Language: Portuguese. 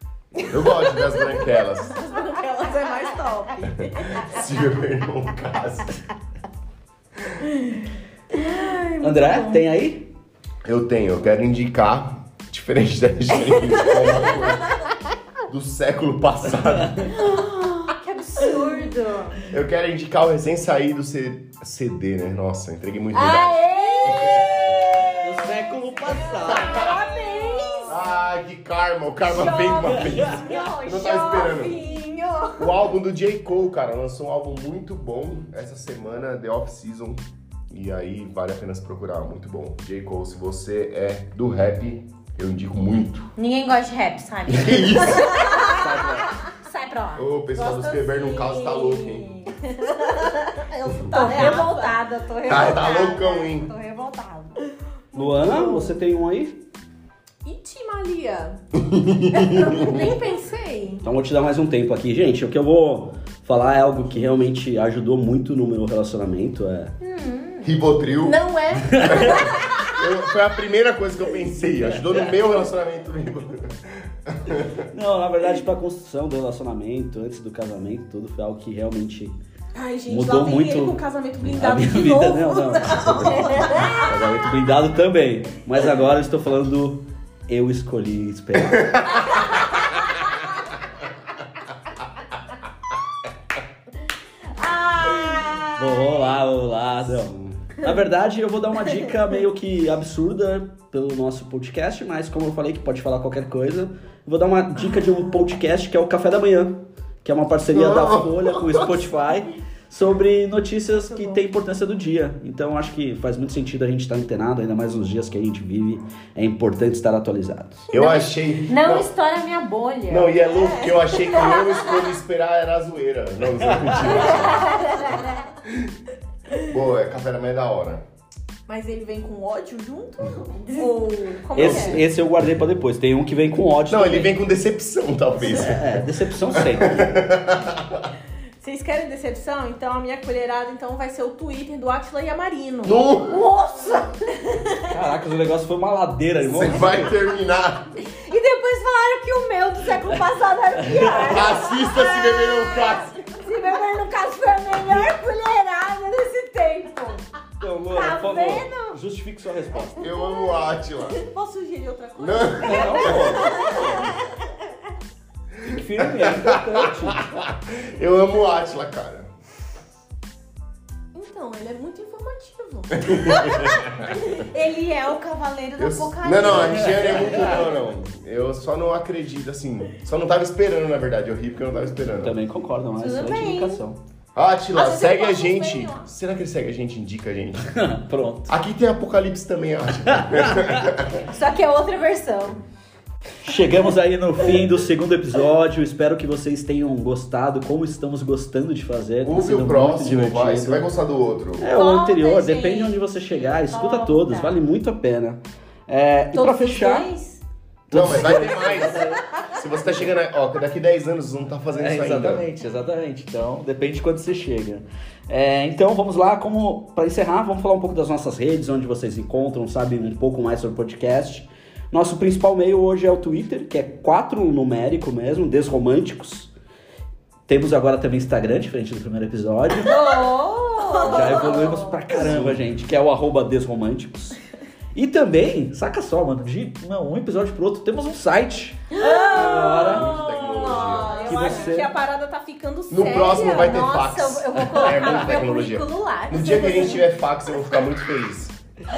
Eu gosto das branquelas. porque elas é mais top. Se meu irmão casa. André, tem aí? Eu tenho, eu quero indicar, diferente da gente, uma coisa do século passado. Que absurdo. Eu quero indicar o recém-saído C- CD, né? Nossa, entreguei muito lugar. Aê! Do século passado. Parabéns! Ah, que karma! O karma veio uma vez. Não tava Jovinho! O álbum do J. Cole, cara, lançou um álbum muito bom essa semana, The Off Season. E aí vale a pena se procurar, muito bom. J. Cole, se você é do rap, eu indico muito. Ninguém gosta de rap, sabe? Que isso? Sai pra lá. Ô, o pessoal dos Gosto Beber no caso tá louco, hein? Sim. Eu Tô revoltada. revoltada, tô Tá, revoltada. tá loucão, hein? Tô revoltada. Luana, você tem um aí? Itimalia. Nem pensei. Então vou te dar mais um tempo aqui. Gente, o que eu vou falar é algo que realmente ajudou muito no meu relacionamento. É... Ribotril. Não é. Eu- foi a primeira coisa que eu pensei. Ajudou no meu relacionamento comigo. Não, na verdade, pra construção do relacionamento, antes do casamento, tudo foi algo que realmente Ai, gente, Mudou lá vem muito ele com o casamento a blindado minha de vida. novo. Não, não. Casamento blindado também. Mas agora eu estou falando do eu escolhi esperar. Ah! Bom, vamos lá, vamos lá. Não. Na verdade, eu vou dar uma dica meio que absurda pelo nosso podcast, mas como eu falei que pode falar qualquer coisa, vou dar uma dica de um podcast que é o Café da Manhã, que é uma parceria da Não. Folha com o Spotify. Sobre notícias que têm importância do dia. Então, acho que faz muito sentido a gente estar antenado, ainda mais nos dias que a gente vive. É importante estar atualizado. Eu achei. Não, Não, estoura minha bolha. não, e é louco que eu achei que eu escolhi esperar era a zoeira. Não, não é mentira. Boa, é café da manhã da hora. Mas ele vem com ódio junto? Ou como Esse, é? esse eu guardei pra depois. Tem um que vem com ódio. Não, também. ele vem com decepção, talvez. É, decepção sempre. Vocês querem decepção? Então a minha colherada então vai ser o Twitter do Atila Yamarino. Não, Nossa! Caraca, o negócio foi uma ladeira, irmão. você vai terminar. E depois falaram que o meu do século passado era pior. Assista se beber não caso. Se beber no caso foi a melhor colherada desse tempo. Então, Luana, Tá por favor, vendo? justifique sua resposta. Eu amo o Átila. Posso sugerir outra coisa? Não. Não, pô. Firme é importante. Eu amo o Atila, cara. Então, ele é muito informativo. Ele é o cavaleiro do Eu- não, apocalipse. não, a Regiane é muito boa, não. Eu só não acredito, assim. Só não tava esperando, na verdade. Eu ri porque eu não tava esperando. Também concordo, mas Tudo é de bem. indicação. Atila, Às vezes segue eu a posso gente. ver, ó. Será que ele segue a gente? Indica a gente. Pronto. Aqui tem Apocalipse também, Atila. Só que é outra versão. Chegamos aí no fim do segundo episódio. Espero que vocês tenham gostado, como estamos gostando de fazer. Tá Ouve sendo o muito próximo, divertido. vai. Você vai gostar do outro. É o Volta, anterior, gente. depende de onde você chegar. Escuta Volta. todos, vale muito a pena. É, e pra Todos os fechar, dois? Não, mas vai ter mais. Se você tá chegando... aí- Ó, daqui 10 anos não tá fazendo É, isso ainda. exatamente, exatamente. Então, depende de quando você chega. É, então, vamos lá. Como para encerrar, vamos falar um pouco das nossas redes, onde vocês encontram, sabem um pouco mais sobre o podcast. Nosso principal meio hoje é o Twitter, que é quatro numérico mesmo, desromânticos. Temos agora também Instagram, diferente do primeiro episódio. Oh! Já evoluímos pra caramba, gente, que é o arroba desromânticos. E também, saca só, mano, de não, um episódio pro outro, temos um site. Agora. Muita Ah, tecnologia. eu Que acho você- que a parada tá ficando No séria. próximo vai ter Nossa, fax. eu- eu vou colocar é no muita meu tecnologia. currículo lá. No dia que a gente tiver fax, eu vou ficar muito feliz.